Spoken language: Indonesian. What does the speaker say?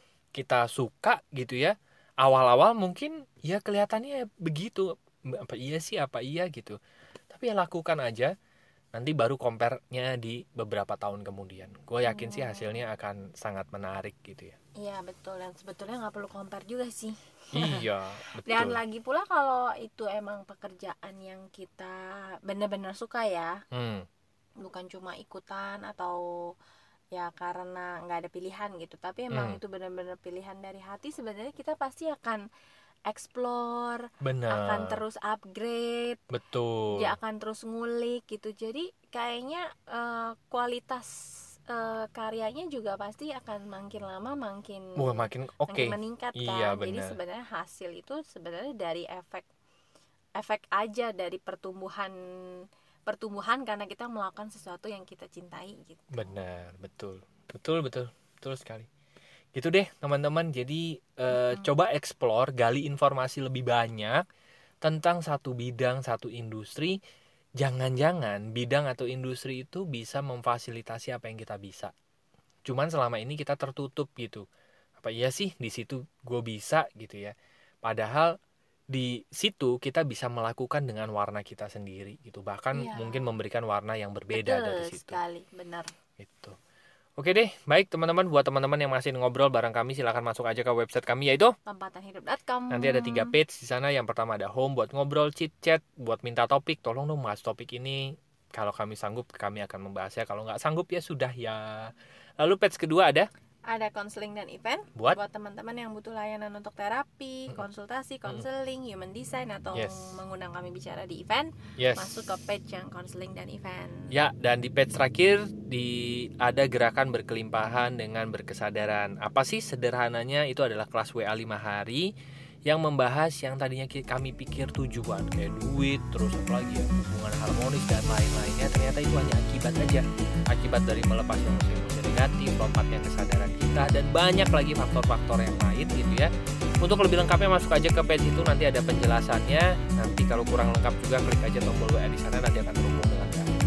kita suka gitu ya awal-awal mungkin ya kelihatannya begitu. Apa iya sih apa iya gitu. Tapi ya lakukan aja nanti baru compare-nya di beberapa tahun kemudian. Gue yakin sih Hmm. hasilnya akan sangat menarik gitu ya. Iya betul. Dan sebetulnya nggak perlu compare juga sih. Iya dan betul. lagi pula kalau itu emang pekerjaan yang kita benar-benar suka ya hmm, bukan cuma ikutan atau ya karena nggak ada pilihan gitu tapi emang Hmm. itu benar-benar pilihan dari hati sebenarnya kita pasti akan explore benar akan terus upgrade betul dia akan terus ngulik gitu jadi kayaknya eh, kualitas eh, karyanya juga pasti akan makin lama makin Wah, makin oke makin meningkat kan Iya, jadi benar. sebenarnya hasil itu sebenarnya dari efek efek aja dari pertumbuhan pertumbuhan karena kita melakukan sesuatu yang kita cintai gitu Benar, betul. Betul, betul. Betul sekali. Gitu deh, teman-teman. Jadi eh, Mm-mm. coba explore, gali informasi lebih banyak tentang satu bidang, satu industri. Jangan-jangan bidang atau industri itu bisa memfasilitasi apa yang kita bisa. Cuman selama ini kita tertutup gitu. Apa iya sih di situ gue bisa gitu ya. Padahal di situ kita bisa melakukan dengan warna kita sendiri gitu. Bahkan Iya. mungkin memberikan warna yang berbeda betul dari situ. sekali benar Itu. Oke deh, baik teman-teman buat teman-teman yang masih ngobrol bareng kami silahkan masuk aja ke website kami yaitu lompatanhidup.com nanti ada tiga page di sana. Yang pertama ada home buat ngobrol, chit chat, buat minta topik. Tolong dong mas topik ini kalau kami sanggup kami akan membahasnya. Kalau nggak sanggup ya sudah ya. Lalu page kedua ada ada konseling dan event buat buat teman-teman yang butuh layanan untuk terapi, Mm-mm. konsultasi, konseling, human design atau Yes. mengundang kami bicara di event, yes. masuk ke page yang konseling dan event. Ya, dan di page terakhir di ada gerakan berkelimpahan dengan berkesadaran. Apa sih sederhananya itu adalah kelas WA 5 hari yang membahas yang tadinya kami pikir tujuan kayak duit, terus apa lagi ya, hubungan harmonis dan lain-lainnya ternyata itu hanya akibat aja. Akibat dari melepas emosi-emosi negatif, lompatnya kesadaran kita dan banyak lagi faktor-faktor yang lain gitu ya. Untuk lebih lengkapnya masuk aja ke page itu nanti ada penjelasannya. Nanti kalau kurang lengkap juga klik aja tombol WA di sana nanti akan terhubung dengan kami.